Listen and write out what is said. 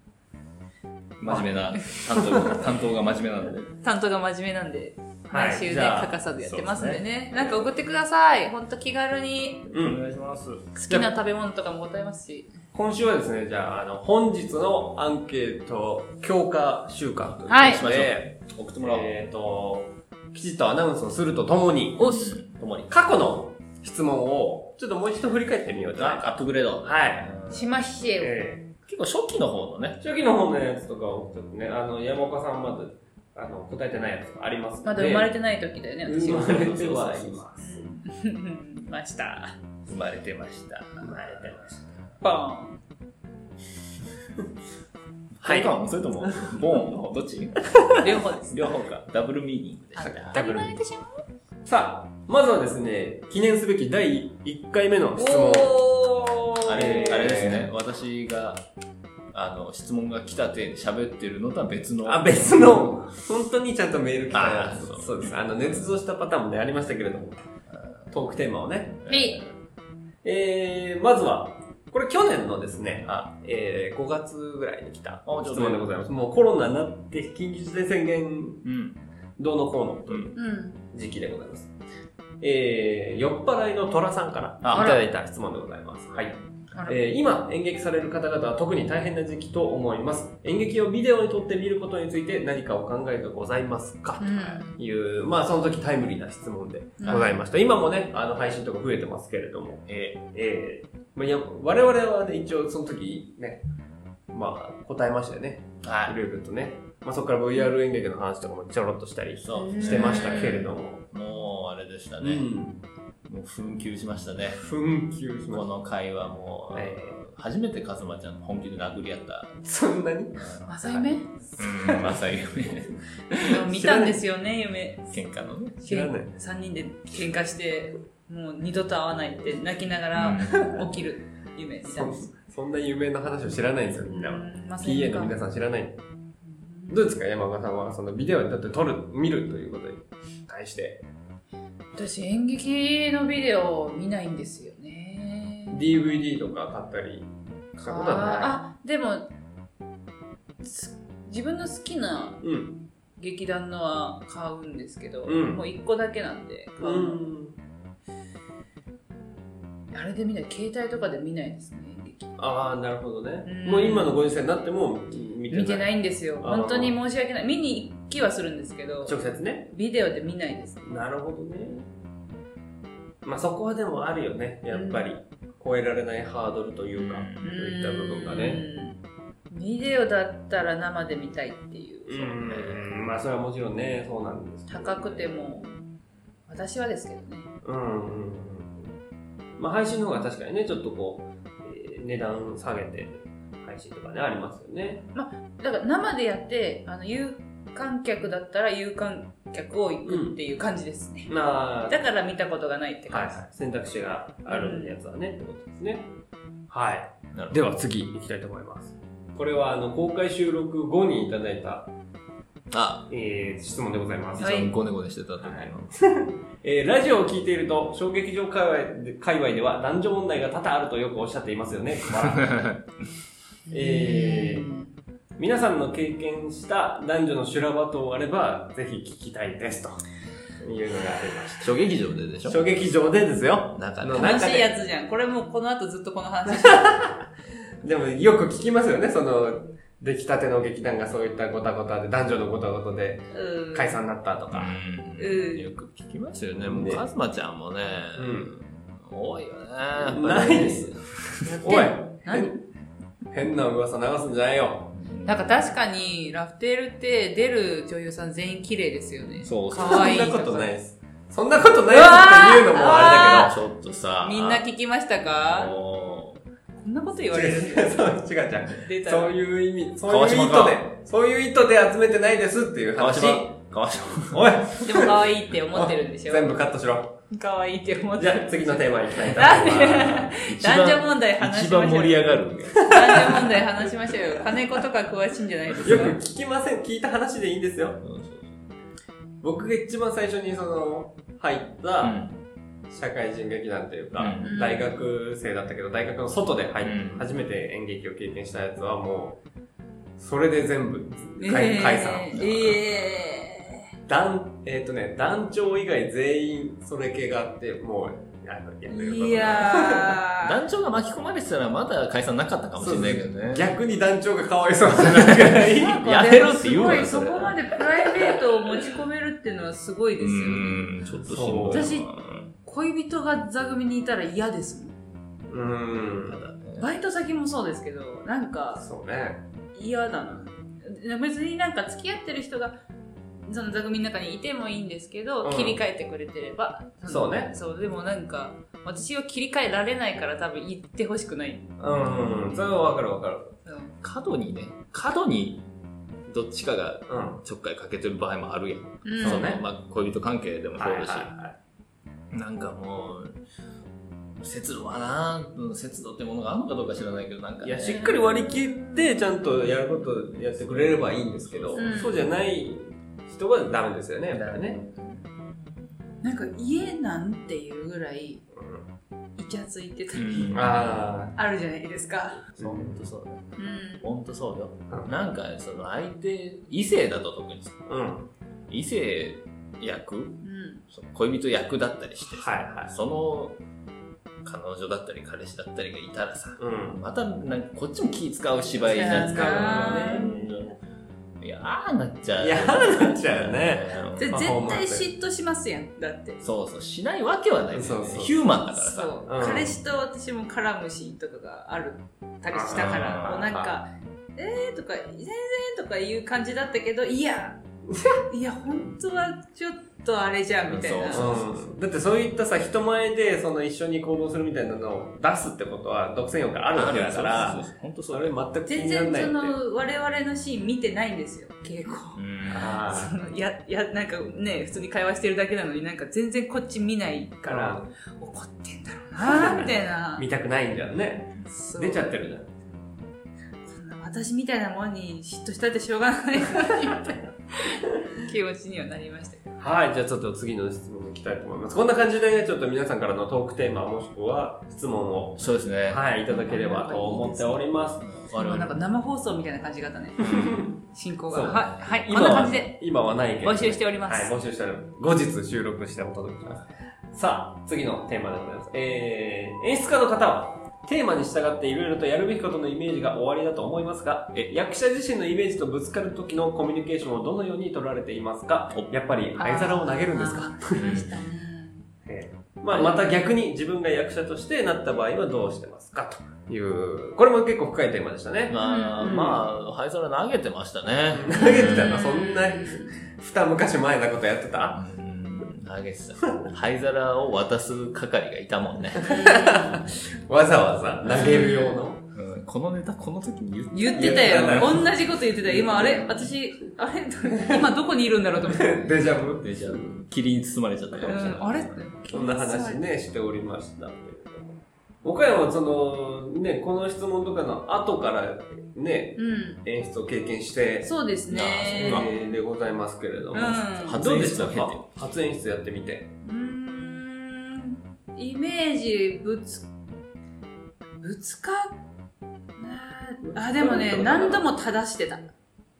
真面目な担当担当が真面目なので担当が真面目なんで、はい毎週ね、じゃあ欠かさずやってますんでそうね。なんか送ってください。ほんと気軽に、うおん。願いします好きな食べ物とかも答えますし。今週はですね、じゃあ、あの、本日のアンケート強化週間というはいことで、送ってもらおう、えっ、と、きちっとアナウンスをするとともに、おっす。ともに、過去の質問を、ちょっともう一度振り返ってみようじゃないか。アップグレード。はい。しましええ結構初期の方のね。ー初期の方のやつとかを、ちょっとね、あの、山岡さんまだ、あの、答えてないやつがありますのでまだ生まれてない時だよね、私は。生まれてはいます。 ました。生まれてました。生まれてましボーン。は。はいいボンかそれと も、ボーンの方、どっち両方です。両方か。ダブルミーニングでした。当たり前でしょさあ、まずはですね、記念すべき第1回目の質問。おーあれえ、ーあれですね。私が、あの、質問が来た手で喋ってるのとは別の。あ、別の、本当にちゃんとメール来たあやそつ。うそうです。あの、捏造したパターンもね、ありましたけれども、トークテーマをね。はいえー、まずは、これ去年のですね、あ、えー、5月ぐらいに来たあ質問でございます。もうコロナになって、緊急事態宣言うん。どうのこうのとう。いうんうん。時期でございます。えー、酔っ払いの虎さんからあいただいた質問でございます。はい。あらえー今演劇される方々は特に大変な時期と思います演劇をビデオに撮って見ることについて何かお考えがございますかうんという、まあその時タイムリーな質問でございました、今もねあの配信とか増えてますけれども、えーえーまあ、いや我々は、ね、一応その時ねまあ答えましたよねはいろいろとね、まあ、そこから VR 演劇の話とかもちょろっとしたりい。そううんでしすてね。ましたけれども、もう、あれでしたうね。ん、もう、紛糾しましたね。紛糾しまこしの会話もう、え初めてカズマちゃんの本気で殴り合った。たそんなにまさゆめうん、まさゆめ。見たんですよね、夢。喧嘩のね。知らない3人で喧嘩して、もう二度と会わないって泣きながうらん起きる夢見たそんんです。そんな有名な話を知らないんですよみんなは。まさゆ PA めのか皆さん知らないどうですか山岡さんはそのビデオにとって撮る見るということに対して私演劇のビデオを見ないんですよね DVD とか買ったりしたことはあーあでもす自分の好きなないうん劇団のは買うんですけど、うんもう1個だけなんで、買ううのんあれで見ない携帯とかで見ないですね演劇ああなるほどね、うんもう今のご時世になっても見てない見てないんですよあー本当に申し訳ない見に行きはするんですけど直接ねビデオで見ないですねなるほどねまあそこはでもあるよねやっぱり、超えられないハードルというか、うんそういった部分がねうんビデオだったら生で見たいっていううん、まあそれはもちろんねそうなんですけど高くても私はですけどねうんうんうんまあ、配信の方が確かにね、ちょっとこう、えー値段下げて配信とかね、ありますよね。だから生でやってあの有観客だったら有観客を行くっていう感じですね、まあ、だから見たことがないってはい感じ、はい、選択肢があるやつはね、ってことですね。はい。なるほでは次行きたいと思います。これはあの公開収録後にいただいた、ど。あ、えー質問でございます。ははいい、ゴネゴネしてた時の。はいえーラジオを聞いていると、小劇場界隈で界隈では男女問題が多々あるとよくおっしゃっていますよね。笑えーうん皆さんの経験した男女の修羅場等あれば、ぜひ聞きたいですというのがありまし。初劇場ででしたょ衝撃場でですよ。なんかのね。なん楽かしねいやつじゃんこれもうこの後ずっとこの話してるでもよく聞きますよね、その、出来たての劇団がそういったごたごたで、男女のごたごたでうん解散になったとか。うんよく聞きますよね。もねう、カズマちゃんもね、うん多いよね。やっぱりないです。やってんおい何変な噂流すんじゃないよ。なんか確かにラフテールって出る女優さん全員綺麗ですよねそうそう可愛いそんなことないです。そんなことないですっていうのもあちょっとさ、みんな聞きましたかもこんなこと言われだれるけど。違う、そう違う違う。出たらそういう意味、そう川いう意島図かで、そういう意図で集めてないですっていうう、川話。島、川島、おいでも可愛いって思ってるんでしょ全部カットしろ。可愛いって思ってじるゃあ次のテーマいきたいとなん思でいま男女問題話しましょう一番盛り上がるね。男女問題話しましょうよ金子とか詳しいんじゃないですす。かよく聞きません、聞いた話でいいんですよ。僕が一番最初にその、入った社会人劇団というか、うん大学生だったけど、大学の外で入っうん初めて演劇を経験したやつはもう、それで全部解、えー解散。え団、えっ、とね、団長以外全員それ系があって、もう、あの、やめることー、いになるや団長が巻き込まれてたらまだ解散なかったかもしれないけどね。逆に団長がかわいそうなぐら い。ーやめろって言うわよすごそいそれこまでプライベートを持ち込めるっていうのはすごいでうすよねん、ちょっとしんどいな。そう私恋人が座組にいたら嫌ですもうんーたん。だねバイト先もそうですけどなんかそうね。嫌だな別になんか付き合ってる人がその座組の中にいてもいいんですけど、うん切り替えてくれてればそうねそうでもなんか私は切り替えられないから多分言ってほしくない、うん、うん、それはわかるわかる。うん過度にね、過度にどっちかがうん。ちょっかいかけてる場合もあるやん。うんそうねまあ、恋人関係でもそうだし、はいはいはいなんかもう、節度はな、うん節度ってものがあるのかどうか知らないけど、なんか、いね、や、しっかり割り切って、ちゃんとやることやってくれればいいんですけど、うんそうじゃない人はダメですよね、やっぱりね。なんか家なんていうぐらいイチャついてたうり、ん、ああるじゃないですか。そう、ほんとそうだ。うん。ほんとそうよ。なんか、その相手、異性だと特にさ、あ、うん。はい異性役うん。その恋人役だったりして、はい。その、彼女だったり彼氏だったりがいたらさ、うん。またなんかこっちも気使う芝居になっちゃうからね。いや、ああなっちゃう。いやああなっちゃうよねうんでまあ絶ホームラン対で嫉妬しますやん。だって。そうそう、しないわけはない、ね、そうそうヒューマンだからそさ。う、うん彼氏と私も絡むシーンとかがあるたりしたからあーもうなんか「えー」とか「全然」とかいう感じだったけどい やいや本当はちょっとあれじゃんみたいなそううんだってそういったさ人前でその一緒に行動するみたいなのを出すってことは独占欲があるわけだからそうそうそう本当そそうれだよ。全く気全になら然ないっそての我々のシーン見てないんですよ稽古うんあそのややなんかね普通に会話してるだけなのになんか全然こっち見ないあかからら怒ってんだろうなみたいな見たくないんだよねそう出ちゃってるじゃんそんな私みたいなもんに嫉妬したってしょうがないのにみたいな 気持ちにはなりましたけどはい、じゃあちょっと次の質問に行きたいと思います。こんな感じでね、ちょっと皆さんからのトークテーマもしくは質問を、そうですね。はい、いただければと思っております。我々なんか生放送みたいな感じがあったね進行がそうはい、はい、こ今んはな感じで今はないけど、募集しておりまはす、い、募集しております。後日収録してお届けします。さあ、次のテーマでございます。えー、演出家の方は、テーマに従っていろいろとやるべきことのイメージが終わりだと思いますが、え役者自身のイメージとぶつかる時のコミュニケーションをどのように取られていますかやっぱり灰皿を投げるんですかあーでしたねえーまあ、また逆に自分が役者としてなった場合はどうしてますかという、これも結構深いテーマでしたね。まあ、うんまあ、灰皿投げてましたね。投げてたうな、んそんな、二昔前なことやってたうん投げてた。灰皿を渡す係がいたもんね。わざわざ投げる用の。うんこのネタ、この時に言って言ってたよ言って同じこと言ってたよ今あれ私あれ今どこにいるんだろうと思って、デジャブで、じゃあ、霧に包まれちゃったかうもしれない。ん、あれそんな話ね、しておりましたけれども。岡山はその、ね、この質問とかの後からね、うん演出を経験して、そうですねあそうかえーでございますけれどうも。ん初どうでした演出を経か初演出やってみて。うーんイメージぶつぶつかあーでもね何度も正してた